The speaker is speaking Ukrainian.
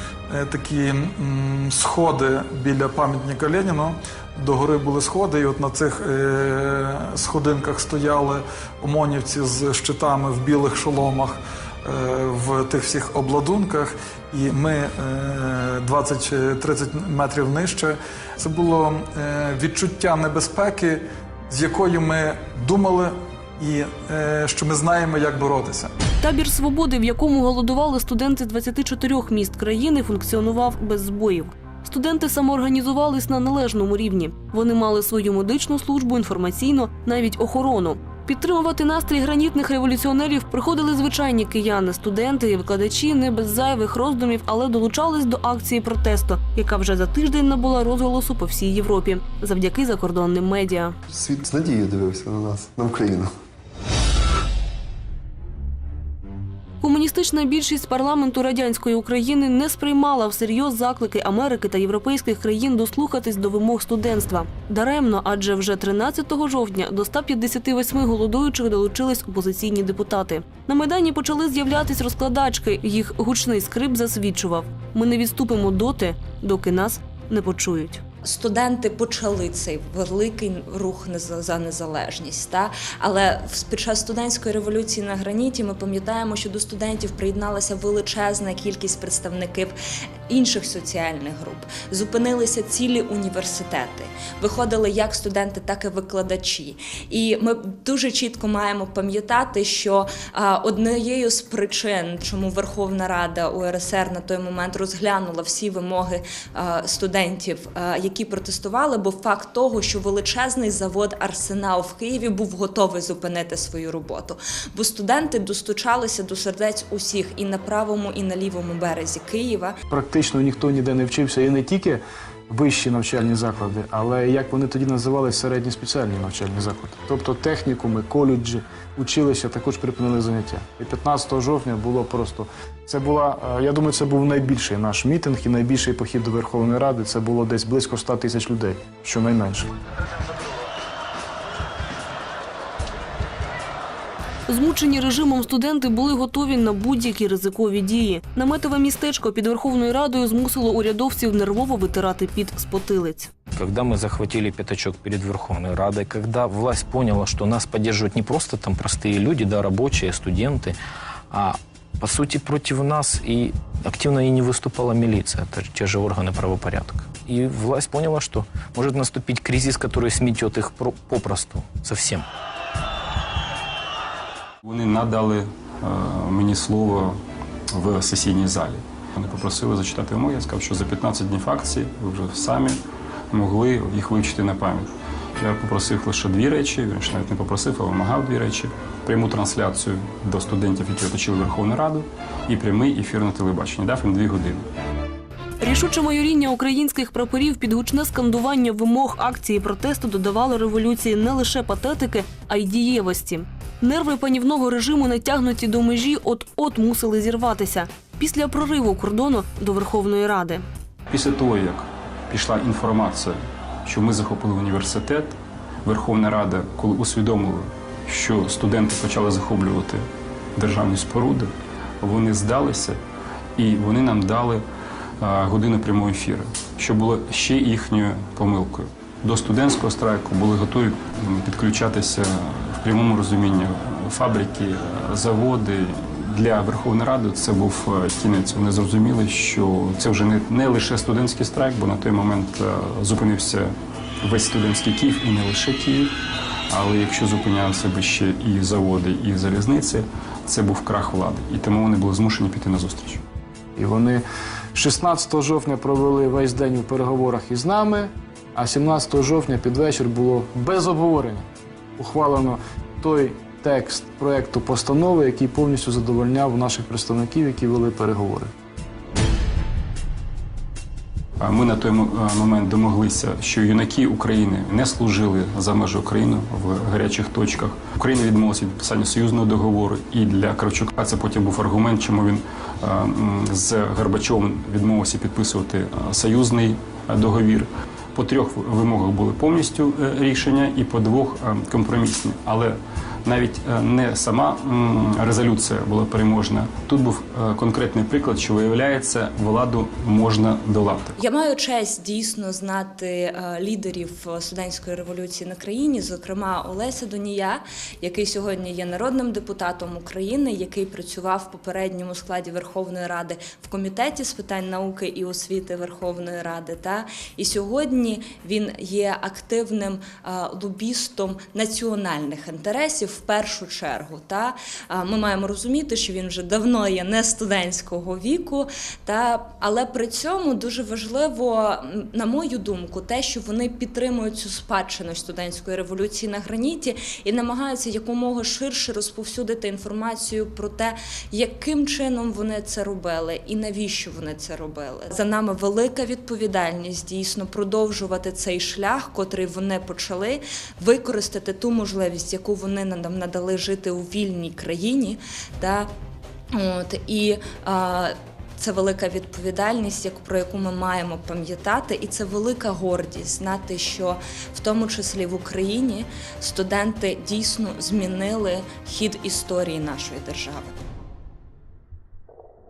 такі сходи біля пам'ятника Леніну. До гори були сходи, і от на цих е, сходинках стояли ОМОНівці з щитами в білих шоломах. е, В тих всіх обладунках, і ми е, 20-30 метрів нижче. Це було е, відчуття небезпеки, з якою ми думали, і е, що ми знаємо, як боротися. Табір свободи, в якому голодували студенти з 24 міст країни, функціонував без збоїв. Студенти самоорганізувались на належному рівні. Вони мали свою медичну службу, інформаційну, навіть охорону. Підтримувати настрій гранітних революціонерів приходили звичайні кияни, студенти і викладачі не без зайвих роздумів, але долучались до акції протесту, яка вже за тиждень набула розголосу по всій Європі завдяки закордонним медіа. Світ з надією дивився на нас, на Україну. Комуністична більшість парламенту радянської України не сприймала всерйоз заклики Америки та європейських країн дослухатись до вимог студентства. Даремно, адже вже 13 жовтня до 158 голодуючих долучились опозиційні депутати. На майдані почали з'являтись розкладачки. Їх гучний скрип засвідчував: ми не відступимо доти, доки нас не почують. Студенти почали цей великий рух за незалежність. Та? Але під час студентської революції на граніті ми пам'ятаємо, що до студентів приєдналася величезна кількість представників інших соціальних груп. Зупинилися цілі університети. Виходили як студенти, так і викладачі. І ми дуже чітко маємо пам'ятати, що однією з причин, чому Верховна Рада УРСР на той момент розглянула всі вимоги студентів, які протестували, був факт того, що величезний завод Арсенал в Києві був готовий зупинити свою роботу. Бо студенти достучалися до сердець усіх і на правому, і на лівому березі Києва. Практично ніхто ніде не вчився і не тільки вищі навчальні заклади, але як вони тоді називали середні спеціальні навчальні заклади. Тобто технікуми, коледжі, училища також припинили заняття. І 15 жовтня було просто це була. е, Я думаю, це був найбільший наш мітинг і найбільший похід до Верховної Ради. Це було десь близько 100 тисяч людей, щонайменше. Змучені режимом студенти були готові на будь-які ризикові дії. Наметове містечко під Верховною Радою змусило урядовців нервово витирати під з. Когда мы захватили пятачок перед Верховной Радой, когда власть поняла, что нас поддерживают не просто там простые люди, да, рабочие, студенты, а по сути против нас и активно и не выступала милиция, это те же органы правопорядка. И власть поняла, что может наступить кризис, который сметет их попросту совсем. Вони надали е, мені слово в сесійній залі. Вони попросили зачитати вимоги. Я сказав, що за 15 днів акції ви вже самі могли їх вивчити на пам'ять. Я попросив лише дві речі, він ж навіть не попросив, а вимагав дві речі: пряму трансляцію до студентів, які оточили Верховну Раду, і прямий ефір на телебаченні. Дав їм дві години. Рішуче майоріння українських прапорів під гучне скандування вимог акції протесту додавало революції не лише патетики, а й дієвості. Нерви панівного режиму, натягнуті до межі, от-от мусили зірватися після прориву кордону до Верховної Ради. Після того, як пішла інформація, що ми захопили університет, Верховна Рада, коли усвідомила, що студенти почали захоплювати державні споруди, вони здалися і вони нам дали годину прямого ефіру, що було ще їхньою помилкою. До студентського страйку були готові підключатися прямому розумінні фабрики, заводи. Для Верховної Ради це був е, кінець. Вони зрозуміли, що це вже не, не лише студентський страйк, бо на той момент е, зупинився весь студентський Київ і не лише Київ. Але якщо зупинялися би ще і заводи, і залізниці, це був крах влади. І тому вони були змушені піти на зустріч. І вони 16 жовтня провели весь день у переговорах із нами, а 17 жовтня під вечір було без обговорення. Ухвалено той текст проекту постанови, який повністю задовольняв наших представників, які вели переговори. Ми на той е, момент домоглися, що юнаки України не служили за межі України в гарячих точках. Україна відмовилася від підписання союзного договору, і для Кравчука це потім був аргумент, чому він е, з Горбачовим відмовився підписувати е, союзний договір. По трьох вимогах були повністю е, рішення, і по двох е, компромісні. Але навіть е, не сама резолюція була переможна. Тут був е, конкретний приклад, що виявляється, владу можна долати. Я маю честь дійсно знати е, лідерів студентської революції на країні, зокрема Олеся Донія, який сьогодні є народним депутатом України, який працював в попередньому складі Верховної Ради в комітеті з питань науки і освіти Верховної Ради. Та і сьогодні він є активним лобістом національних інтересів в першу чергу. Та ми маємо розуміти, що він вже давно є не студентського віку, та але при цьому дуже важливо, на мою думку, те, що вони підтримують цю спадщину студентської революції на граніті і намагаються якомога ширше розповсюдити інформацію про те, яким чином вони це робили і навіщо вони це робили. За нами велика відповідальність дійсно продовжувати цей шлях, котрий вони почали, використати ту можливість, яку вони нам надали жити у вільній країні. Та от і а, це велика відповідальність, як про яку ми маємо пам'ятати, і це велика гордість знати, що в тому числі в Україні студенти дійсно змінили хід історії нашої держави.